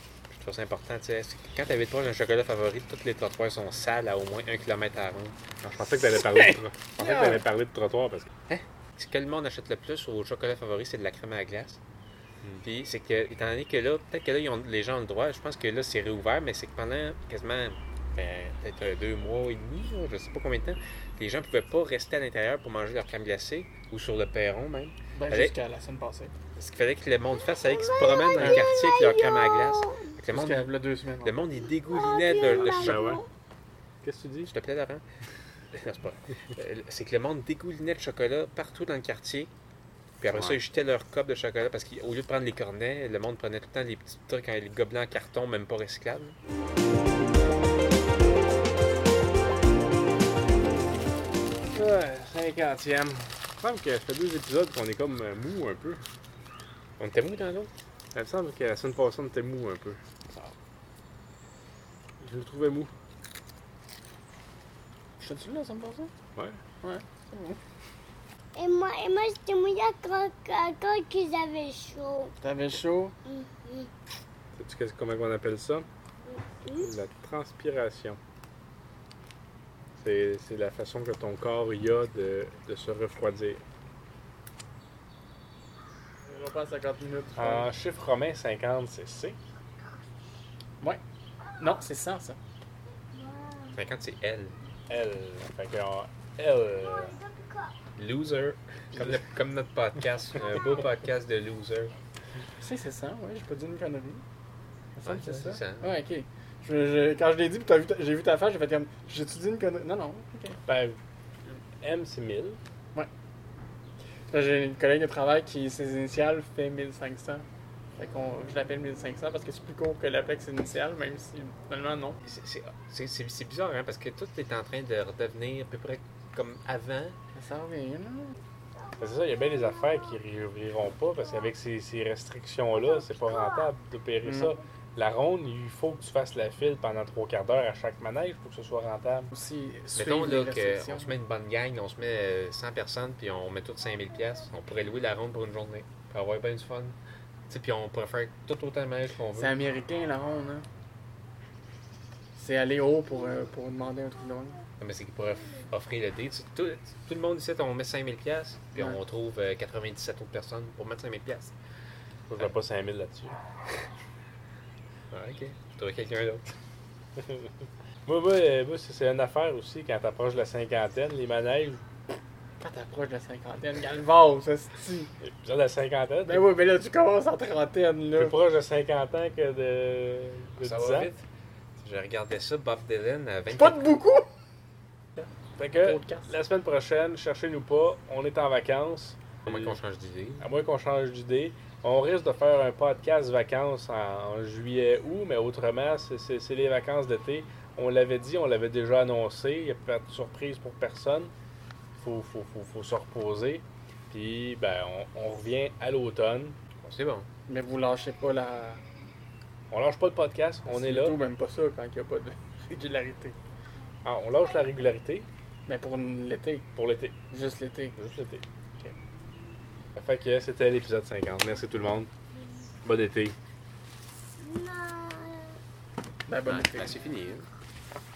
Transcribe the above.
Je trouve ça important, tu sais. c'est que Quand t'habites proche d'un chocolat favori, toutes les trottoirs sont sales à au moins un kilomètre à la ronde. Je pensais que t'allais parler, de... tro- je pensais que t'allais parler de trottoir parce que. ce que le monde achète le plus au chocolat favori, c'est de la crème à la glace. Hmm. Puis c'est que, étant donné que là, peut-être que là, ils ont- les gens ont le droit, je pense que là, c'est réouvert, mais c'est que pendant quasiment ben, peut-être euh, deux mois et demi, là, je sais pas combien de temps, les gens pouvaient pas rester à l'intérieur pour manger leur crème glacée ou sur le perron même. Ben, Allez. jusqu'à la semaine passée. Ce qu'il fallait que le monde fasse, c'est qu'ils se promènent dans le quartier avec leur crème à la glace. Fait que le Jusqu'à monde, là, deux semaines. le monde, il dégoulinait de, de Ben ouais. Qu'est-ce que tu dis? Je te plaît, Laurent? Non, c'est pas vrai. Euh, C'est que le monde dégoulinait de chocolat partout dans le quartier. Puis après ça, Ouais. ils jetaient leur copes de chocolat parce qu'au lieu de prendre les cornets, le monde prenait tout le temps les petits trucs, hein, les gobelets en carton, même pas recyclables. Ouais, cinquantième. Il me semble que ça fait deux épisodes qu'on est comme euh, mou un peu. On était mou dans l'autre? Il me semble que la semaine passée, on était mou un peu. Je le trouvais mou. Je suis là la semaine passée? Ouais. Ouais, c'est bon. Et moi, et moi j'étais mouillée quand, quand, quand qu'ils avaient chaud. T'avais chaud? Mhm. Sais-tu qu'est-ce- comment on appelle ça? Mhm. La transpiration. C'est c'est la façon que ton corps y a de, de se refroidir. On passe à 50 minutes. En chiffre romain 50, c'est C. Non, c'est 100, ça. 50, c'est L. L. Fait que en L. Loser. Comme, le- comme notre podcast. un beau podcast de loser. Tu sais, c'est 100, ouais, j'ai pas dit une connerie. Ça semble Ouais, que c'est ça. c'est ça. Ouais, ok. Je, je- quand je l'ai dit, puis t'as vu ta- j'ai vu ta face, j'ai fait comme. J'ai-tu dit une connerie? Non, non, ok. Ben, M, c'est 1000. Là, J'ai une collègue de travail qui, ses initiales, fait 1500. Fait qu'on, je l'appelle 1500 parce que c'est plus court que l'appex initiale, même si finalement non. C'est- c'est- C'est c'est- c'est bizarre, hein, parce que tout est en train de redevenir à peu près comme avant. Ça revient, là. Ben, C'est ça, il y a bien des affaires qui réouvriront pas parce qu'avec ces, ces restrictions-là, c'est pas rentable d'opérer Mm. ça. La ronde, il faut que tu fasses la file pendant trois quarts d'heure à chaque manège pour que ce soit rentable. Aussi, Mettons suivre les là qu'on restrictions. se met une bonne gang, on se met euh, 100 personnes, puis on met toutes 5000 pièces. On pourrait louer la ronde pour une journée. Puis avoir bien du fun. Tu sais, puis on pourrait faire tout autant de manèges qu'on C'est veut. américain, la ronde, hein. C'est aller haut pour, euh, pour demander un truc de même. Non, Ah, Mais c'est qu'ils pourraient f- offrir le dé. Tu sais, Tout, tout le monde ici, on met 5000 pièces, puis Ouais. on trouve euh, 97 autres personnes pour mettre 5000 pièces. Moi, je mets pas 5000 là-dessus. Ah, ok. Trouver quelqu'un d'autre. Moi, moi, euh, moi, c'est c'est une affaire aussi quand t'approches de la cinquantaine, les manèges. Quand t'approches de la cinquantaine, galvao, ça se dit. Plus de la cinquantaine, Ben oui, mais là, tu commences en trentaine, là. plus proche de 50 ans que de, de 10 Ça ans. va vite. Je regardais ça, Bob Dylan, à 24 Pas de beaucoup! Fait que Podcast. la semaine prochaine, cherchez-nous pas, on est en vacances. Comment qu'on change d'idée? Ah, À moins qu'on change d'idée, on risque de faire un podcast vacances en, en juillet, août, mais autrement, c'est- c'est c'est les vacances d'été. On l'avait dit, on l'avait déjà annoncé, il n'y a pas de surprise pour personne. Il faut, faut, faut, faut se reposer. Puis, ben, on, on revient à l'automne. Bon, c'est bon. Mais vous lâchez pas la. On lâche pas le podcast, on est là. Surtout même pas ça quand il n'y a pas de régularité. Ah, on lâche la régularité Mais pour l'été, pour l'été, juste l'été. juste l'été. Fait que c'était l'épisode 50. Merci tout le monde. Bon été. Non. Ben, bon Ah, été. ben, c'est fini. hein.